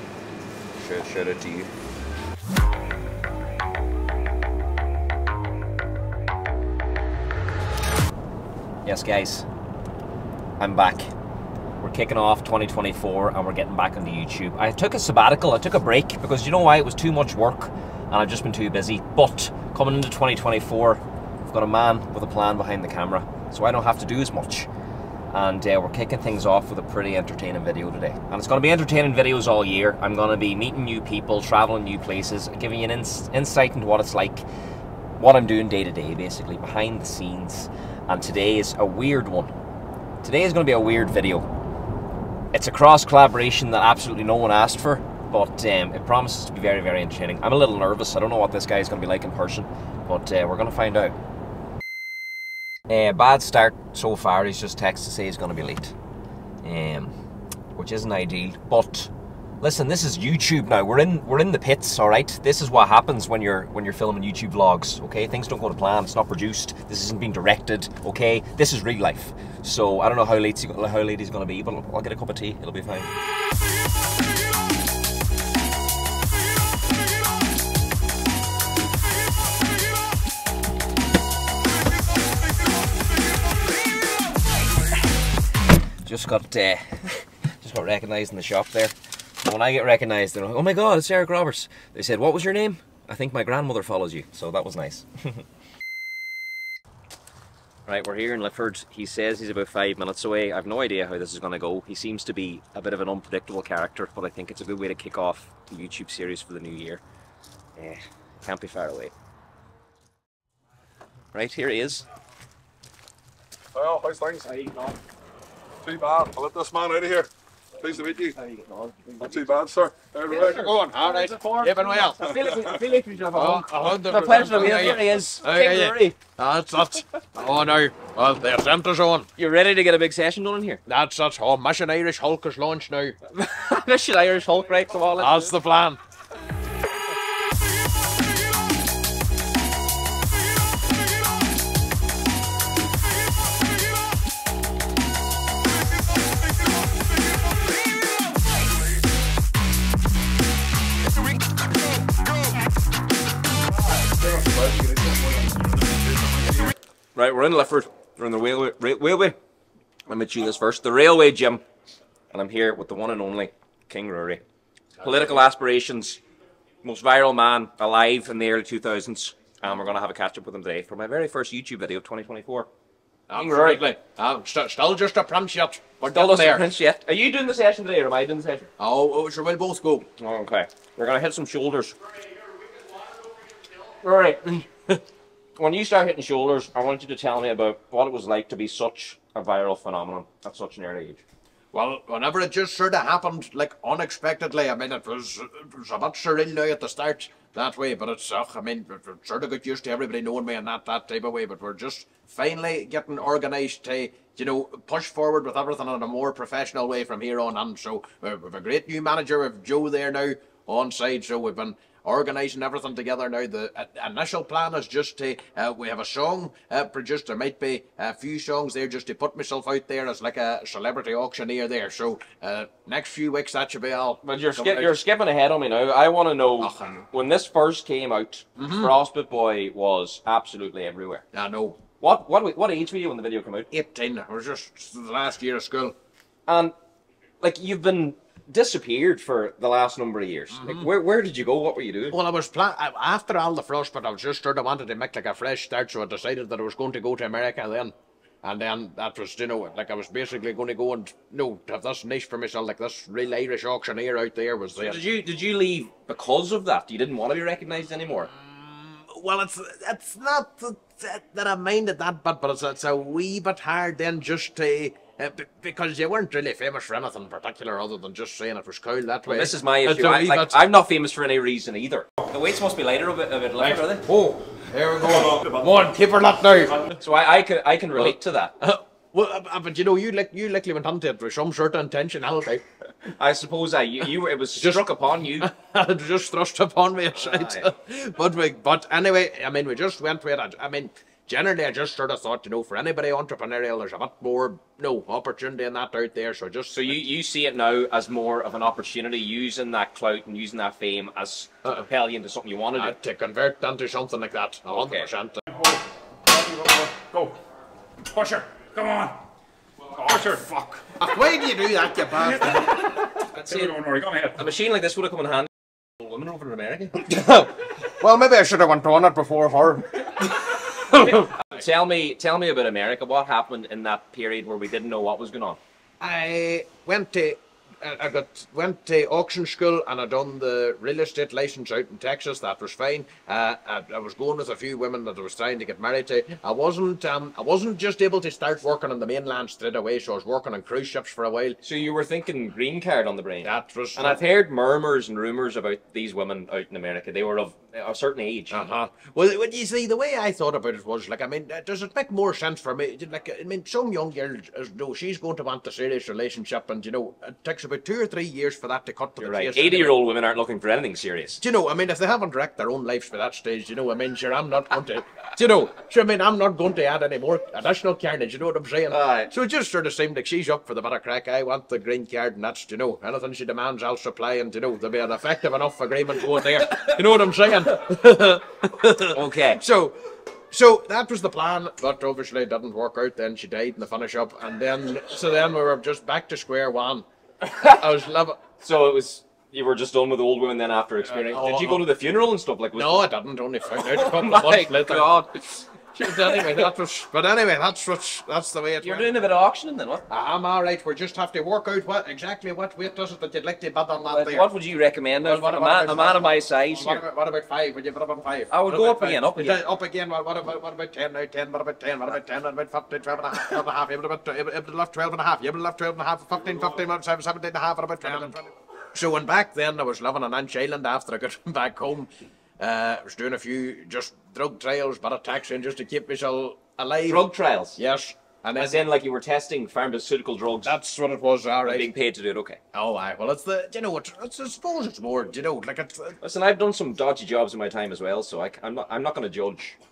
Shout, shout out to you. Yes, guys, I'm back. We're kicking off 2024 and we're getting back onto YouTube. I took a sabbatical, I took a break because you know why? It was too much work and I've just been too busy. But coming into 2024, I've got a man with a plan behind the camera, so I don't have to do as much. And uh, we're kicking things off with a pretty entertaining video today. And it's going to be entertaining videos all year. I'm going to be meeting new people, traveling new places, giving you an ins insight into what it's like, what I'm doing day to day, basically, behind the scenes. And today is a weird one. Today is going to be a weird video. It's a cross collaboration that absolutely no one asked for, but um, it promises to be very, very entertaining. I'm a little nervous. I don't know what this guy is going to be like in person, but uh, we're going to find out. Uh, bad start so far. He's just texted to say he's going to be late, um, which isn't ideal. But listen, this is YouTube now. We're in we're in the pits, all right. This is what happens when you're when you're filming YouTube vlogs. Okay, things don't go to plan. It's not produced. This isn't being directed. Okay, this is real life. So I don't know how late how late he's going to be, but I'll get a cup of tea. It'll be fine. Just got uh, just got recognised in the shop there. And when I get recognised, they're like, "Oh my God, it's Eric Roberts." They said, "What was your name?" I think my grandmother follows you, so that was nice. right, we're here in Lifford. He says he's about five minutes away. I've no idea how this is going to go. He seems to be a bit of an unpredictable character, but I think it's a good way to kick off the YouTube series for the new year. Eh, can't be far away. Right, here he is. Well, how's things? How you getting on? Too bad. I'll let this man out of here. Pleased to meet you. How you getting on? Not too bad, sir. Everybody. Going, all right. Keeping well. I feel like, I feel like we should have a Oh, hug. a hundred The pleasure of percent. being here he is. Oh, King yeah, yeah. That's it. Oh, no. Well, the attempters on. You ready to get a big session done in here? That's it. Oh, Mission Irish Hulk is launched now. Mission Irish Hulk, right? Come on, That's the plan. Right, we're in Lifford. We're in the railway. Ra- railway. Let me chew this first. The railway gym. And I'm here with the one and only King Rory. Political aspirations. Most viral man alive in the early 2000s. And we're going to have a catch up with him today for my very first YouTube video of 2024. Absolutely. I'm st- still just a prince yet. We're Still there. Prince yet. Are you doing the session today or am I doing the session? Oh, oh, sure, we'll both go. Oh, okay. We're gonna hit some shoulders. Alright. when you start hitting shoulders, I want you to tell me about what it was like to be such a viral phenomenon at such an early age. Well, whenever it just sort of happened, like unexpectedly, I mean, it was it was a bit surreal now at the start that way, but it's, ugh, I mean, we sort of got used to everybody knowing me in that, that type of way, but we're just finally getting organised to, you know, push forward with everything in a more professional way from here on And So uh, we've a great new manager, we've Joe there now on side, so we've been organising everything together now. The uh, initial plan is just to, uh, we have a song uh, produced. There might be a few songs there just to put myself out there as like a celebrity auctioneer there. So uh, next few weeks that should be all. But you're skip, you're skipping ahead on me now. I want to know when this first came out, Frostbit Boy was absolutely everywhere. I know. What what what age were you when the video came out? 18. It was just the last year of school. And like you've been disappeared for the last number of years. Like mm-hmm. where where did you go? What were you doing? Well, I was plan- after all the frost, but I was just sort of wanted to make like a fresh start, so I decided that I was going to go to America then. And then that was, you know, like I was basically going to go and, you know, have this niche for myself, like this real Irish auctioneer out there was there. Did you did you leave because of that? You didn't want to be recognised anymore. Mm, well, it's it's not that, that I minded that bit, but it's, it's a wee bit hard then just to. Uh, b- because you weren't really famous for anything in particular other than just saying it was cool that way. This is my issue. a I, wee like, I'm not famous for any reason either. The weights must be lighter a bit, a bit lighter, are they? Oh, here we go. Come on, keep her that now. So I, I can I can relate to that. well, uh, uh, but you know, you like you likely went into it with some sort of intentionality. I suppose I you, you were, it was struck upon you. it just thrust upon me, right? Aye. but we, but anyway, I mean, we just went with it. I mean, generally, I just sort of thought, you know, for anybody entrepreneurial, there's a bit more, no opportunity in that out there. So just So you, you see it now as more of an opportunity using that clout and using that fame as to Uh-uh. propel you into something you want to do. uh, to convert into something like that, a hundred Okay. percent. Go. Push her. Come on. Push her. Fuck. Why do you do that, you bastard? See, Don't worry. Go ahead. a machine like this would have come in handy. for Women over in America. well, maybe I should have went on it before her. tell me, tell me about America. What happened in that period where we didn't know what was going on? I went to I got went to auction school and I done the real estate license out in Texas. That was fine. Uh, I, I was going with a few women that I was trying to get married to. I wasn't um, I wasn't just able to start working on the mainland straight away. So I was working on cruise ships for a while. So you were thinking green card on the brain. That was And I've heard murmurs and rumors about these women out in America. They were of a certain age. Uh huh. Well, well, you see, the way I thought about it was like, I mean, uh, does it make more sense for me? Like, I mean, some young girl, as though she's going to want a serious relationship, and you know, it takes about two or three years for that to cut to You're the right. chase. Eighty-year-old women aren't looking for anything serious. Do you know? I mean, if they haven't wrecked their own lives by that stage, you know, I mean, sure, I'm not going to. Do you know? Sure, I mean, I'm not going to add any more additional carnage. You know what I'm saying? Aye. So it just sort of seemed like she's up for the better crack. I want the green card, and that's you know, anything she demands, I'll supply, and you know, there'll be an effective enough agreement going there. You know what I'm saying? Okay. So, so that was the plan, but obviously it didn't work out. Then she died in the finish up, and then so then we were just back to square one. I was loving. So it was you were just done with old women then after experience. Uh, Did you oh, go to the funeral and stuff like? Was, No, I didn't. Only found out a couple of months later. God. But anyway, that was. But anyway, that's what. That's the way it You're went. doing a bit of auctioning then, what? I'm all right. We just have to work out what exactly what weight does it that you'd like to bet on that there. What would you recommend now Well, what a about- man, a man of my size What here? about, what about five? Would you put up on five? I would What go about up again, up again. Is Up again. What, what about what about ten now? Ten. What about ten? What about ten? What about fifteen? Twelve and a half. Twelve and a half. You would have you would left twelve and a half. You would have left twelve and a half. Fifteen. Fifteen. What, seven, seventeen and a half. What about twenty? Um, so when back then I was living on Inch Island after I got back home. Uh, I was doing a few just drug trials, but a taxing just to keep myself alive. Drug trials. Yes. And then, As in, like you were testing pharmaceutical drugs. that's what it was. All being paid to do it. Okay. Oh, aye. Well, it's the. do You know what? It's, I suppose it's more. do You know, like it's. Listen, I've done some dodgy jobs in my time as well, so I, am not. I'm not going to judge.